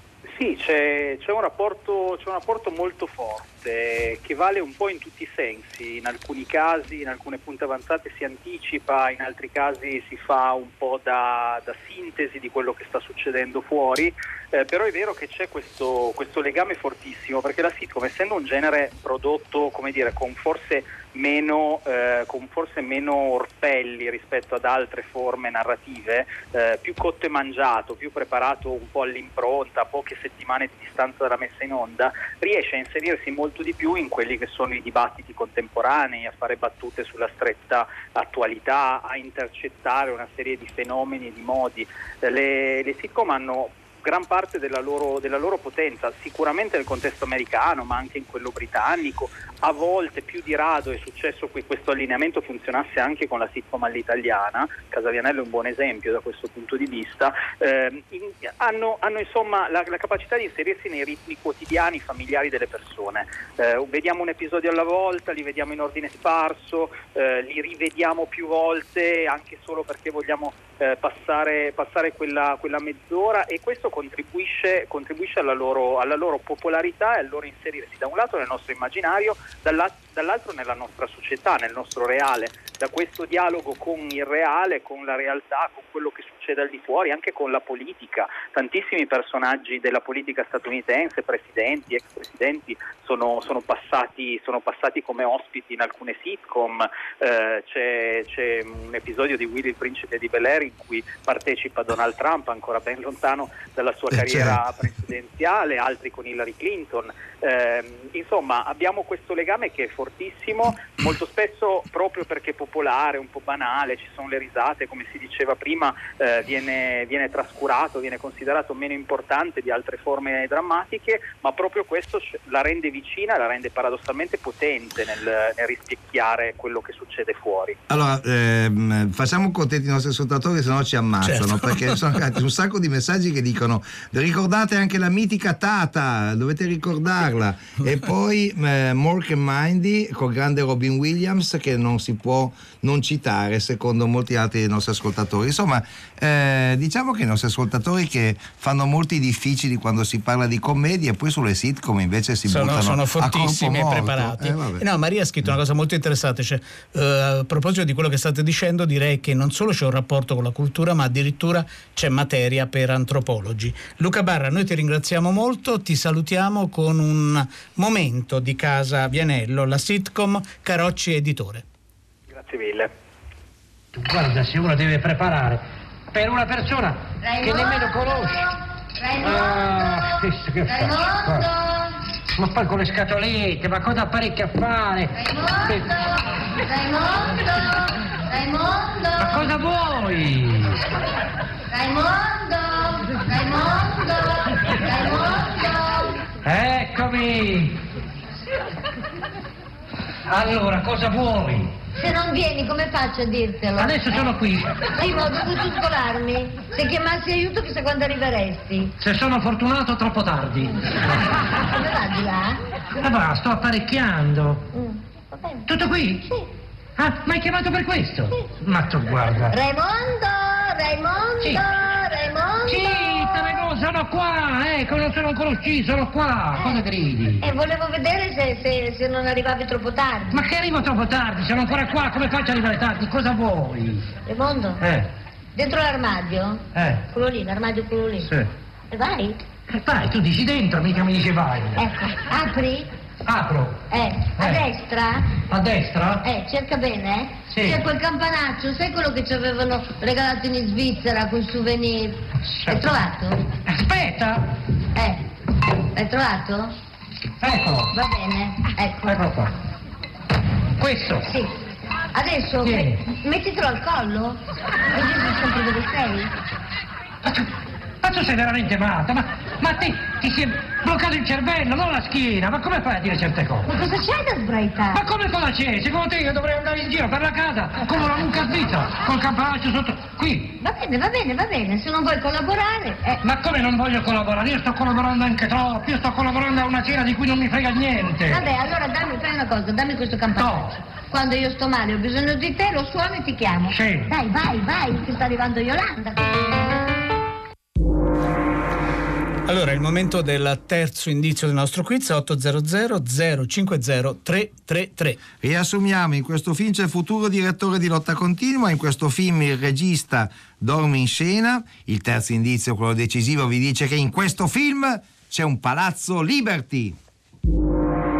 Sì, c'è, c'è, un rapporto, c'è, un rapporto, molto forte che vale un po' in tutti i sensi. In alcuni casi, in alcune punte avanzate si anticipa, in altri casi si fa un po' da, da sintesi di quello che sta succedendo fuori. Eh, però è vero che c'è questo, questo, legame fortissimo perché la sitcom, essendo un genere prodotto, come dire, con forse meno, eh, con forse meno orpelli rispetto ad altre forme narrative, eh, più cotto e mangiato, più preparato un po' all'impronta, a poche settimane di distanza dalla messa in onda, riesce a inserirsi molto di più in quelli che sono i dibattiti contemporanei, a fare battute sulla stretta attualità, a intercettare una serie di fenomeni e di modi. Le, le sitcom hanno gran parte della loro, della loro, potenza, sicuramente nel contesto americano, ma anche in quello britannico. A volte, più di rado, è successo che questo allineamento funzionasse anche con la sitcom all'italiana. Casavianello è un buon esempio da questo punto di vista. Eh, in, hanno, hanno, insomma la, la, capacità di inserirsi nei ritmi quotidiani, familiari delle persone. Eh, vediamo un episodio alla volta, li vediamo in ordine sparso, eh, li rivediamo più volte anche solo perché vogliamo eh, passare, passare quella, quella mezz'ora e questo contribuisce, contribuisce alla, loro, alla, loro, popolarità e al loro inserirsi da un lato nel nostro immaginario, dall'altro nella nostra società, nel nostro reale, da questo dialogo con il reale, con la realtà, con quello che succede al di fuori, anche con la politica. Tantissimi personaggi della politica statunitense, presidenti, ex presidenti, sono, sono, passati, sono passati, come ospiti in alcune sitcom. Eh, c'è, c'è, un episodio di Willy il principe di Bel Air in cui partecipa Donald Trump, ancora ben lontano dalla sua carriera presidenziale, altri con Hillary Clinton. Eh, insomma, abbiamo questo legame che è fortissimo, molto spesso proprio perché popolare, un po' banale, ci sono le risate, come si diceva prima, eh, viene, viene, trascurato, viene considerato meno importante di altre forme drammatiche, ma proprio questo la rende vicina, la rende paradossalmente potente nel, nel rispecchiare quello che succede fuori. Allora, ehm, facciamo contenti i nostri ascoltatori, se no ci ammazzano, certo. perché sono arrivati un sacco di messaggi che dicono ricordate anche la mitica Tata, dovete ricordarla. e poi eh, Mork and Mindy con grande Robin Williams che non si può non citare secondo molti altri dei nostri ascoltatori. Insomma, eh, diciamo che i nostri ascoltatori che fanno molti difficili quando si parla di commedia e poi sulle sitcom invece si sono, buttano sono fortissimi e preparati. Eh, no, Maria ha scritto una cosa molto interessante, cioè, eh, a proposito di quello che state dicendo direi che non solo c'è un rapporto con la cultura ma addirittura c'è materia per antropologi. Luca Barra, noi ti ringraziamo molto, ti salutiamo con un momento di casa Vianello, la sitcom Carocci Editore. Grazie mille. Tu guarda, se uno deve preparare per una persona che nemmeno conosce. Ah, questo che fa? Ma poi con le scatolette, ma cosa apparecchi a fare? Raimondo! Raimondo! Ma cosa vuoi? Raimondo! Raimondo! Raimondo! Eccomi! Allora, cosa vuoi? Se non vieni, come faccio a dirtelo? Adesso sono qui. Sì, ma ho dovuto scolarmi. Se chiamassi aiuto, chissà quando arriveresti. Se sono fortunato, troppo tardi. Come va di là? Ma va, sto apparecchiando. Mm, va bene. Tutto qui? Sì. Ah, ma hai chiamato per questo? Ma tu guarda. Raimondo! Raimondo! Sì. Raimondo! Sì, Tarego, sono qua, ecco, non sono ancora uscito, sono qua. Cosa gridi? E volevo vedere se, se- se non arrivavi troppo tardi. Ma che arrivo troppo tardi, sono ancora qua, come faccio ad arrivare tardi? Cosa vuoi? Raimondo? Eh, Dentro l'armadio? eh, Quello lì, l'armadio quello lì. sì. E vai? Eh, Vai, tu dici dentro, mica mi dici vai. Ecco, apri. Apro. Eh, a Eh. destra. A destra? Eh, cerca bene, eh. Sì. C'è quel campanaccio, sai quello che ci avevano regalato in Svizzera, quel souvenir? L'hai trovato? Aspetta! Eh, l'hai trovato? Eccolo. Va bene, ecco. Eccolo qua. Questo? Sì. Adesso Tieni. che- mettitelo al collo, così sai sempre dove sei. Ma tu sei veramente matta, ma, ma ti, ti si è bloccato il cervello, non la schiena, ma come fai a dire certe cose? Ma cosa c'hai da sbraitare? Ma come cosa c'è? Secondo te io dovrei andare in giro per la casa come una mucca svizzera, col campanaccio sotto. Qui. Va bene, va bene, va bene, se non vuoi collaborare, eh. Ma come non voglio collaborare? Io sto collaborando anche troppo, io sto collaborando a una cena di cui non mi frega niente. Vabbè, allora dammi, fai una cosa, dammi questo campanaccio. Quando io sto male ho bisogno di te, lo suono e ti chiamo. Sì. Dai, vai, vai, che sta arrivando Yolanda. Allora, il momento del terzo indizio del nostro quiz 800 050 333. Riassumiamo, in questo film c'è il futuro direttore di Lotta Continua, in questo film il regista dorme in scena, il terzo indizio, quello decisivo, vi dice che in questo film c'è un palazzo Liberty.